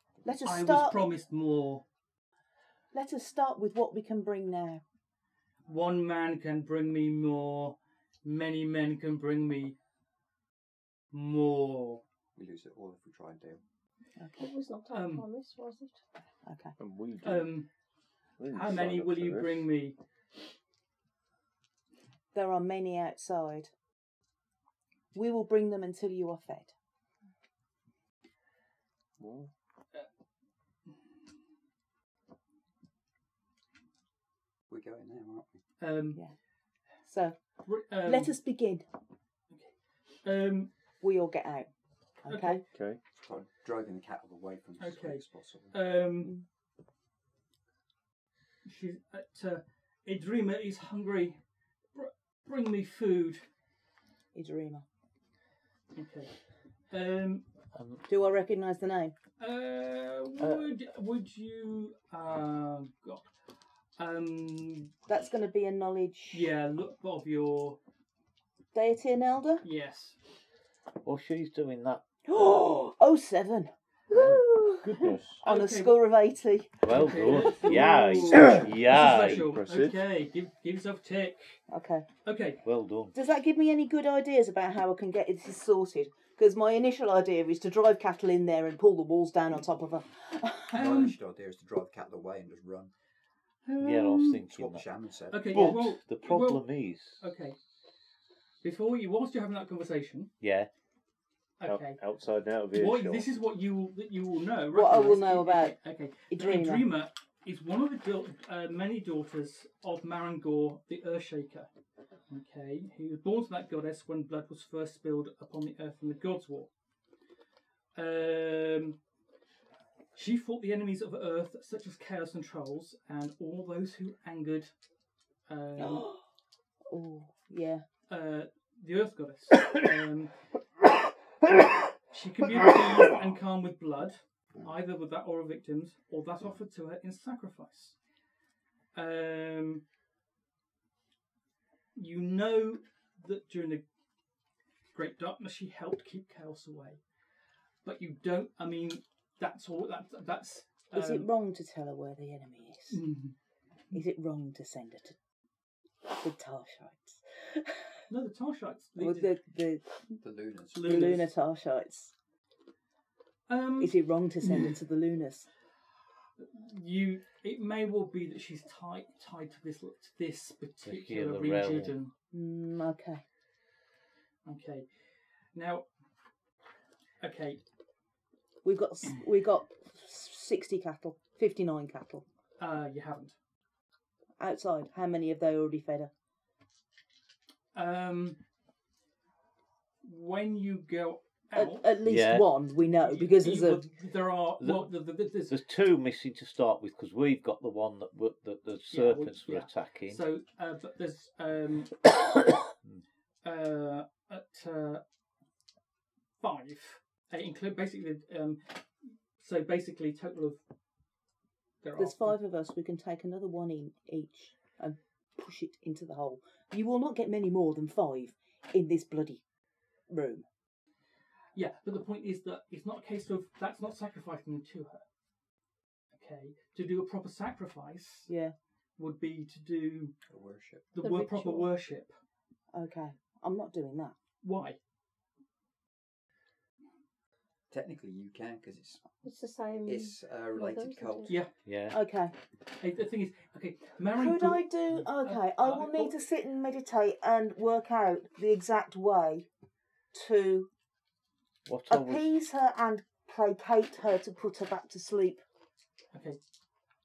Let us I was start promised more. let us start with what we can bring now. One man can bring me more. Many men can bring me more. We lose it all if we try and deal. It was Oh, not our Um, promise, was it? Okay. And we do. Um. We didn't How sign many up will for you this. bring me? There are many outside. We will bring them until you are fed. Well, We're going now, aren't we? Um. So r- um let us begin. Um. We all get out. Okay. Okay. Okay. Try driving the cattle away from us as Okay. quick as possible. Um, she's at uh, a dreamer is hungry. Br- bring me food. Idrima. Okay. Um, Um, Do I recognise the name? uh, would would you uh, God, um That's going to be a knowledge. yeah look of your Deity and elder. yes well, she's doing that. oh seven Goodness. on a Okay. score of eighty. Well Okay. done. Ooh. Yeah. That's Yeah. That's a special. impressive. Okay, give give yourself a tick. Okay. Okay, Well done. Does that give me any good ideas about how I can get this sorted? Because my initial idea is to drive cattle in there and pull the walls down on top of her. My um, initial idea is to drive the cattle away and just run. Yeah, I was um, thinking Swap that. Shaman said. Okay, But well, uh, the well, problem is, okay. Before you, whilst you're having that conversation, yeah, Out- okay, outside and out of What, earshot. this is what you will, that you will know. What I will recognise. know about Okay. Idrima. Dreamer. Dreamer is one of the dau- uh, many daughters of Marangor, the Earthshaker. Okay, he was born to that goddess when blood was first spilled upon the earth in the Gods' War. Um, She fought the enemies of Earth, such as Chaos and Trolls, and all those who angered um, Oh, yeah. uh, the Earth Goddess. Um, she can be appeased and calmed with blood, either with that or of victims, or that offered to her in sacrifice. Um, you know that during the Great Darkness, she helped keep chaos away, but you don't. I mean, that's all. That that's. Is it um, wrong to tell her where the enemy is? mm. Is it wrong to send her to the Tarshites? No, the Tarshites. Or the, the, The Lunars. the Lunar Tarshites? Um, Is it wrong to send her to the Lunars? you it may well be that she's tied tied to this to this particular the region Mm, okay. okay now okay We've got s- we got sixty cattle, fifty nine cattle uh you haven't outside. How many have they already fed her? um when you go At, out at least Yeah. one we know Uh, because you- there's a well, there are The- well the, the, the, there's- There's two missing to start with because we've got the one that were, that the Yeah, well, serpents were yeah. attacking. so uh but there's um uh at uh five they include basically um so basically total of there there's are five of us. We can take another one in each and push it into the hole. You will not get many more than five in this bloody room. Yeah, but the point is that it's not a case of that's not sacrificing them to her. Okay, to do a proper sacrifice Yeah. would be to do The worship. the, The wor- proper ritual. worship. Okay. I'm not doing that. Why? Technically, you can because it's It's the same. Mm. it's a related isn't cult. it? yeah. Okay. Hey, The thing is, okay, Mary. Could I do? Okay, I will need to sit and meditate and work out the exact way to What I was appease her and placate her to put her back to sleep. Okay,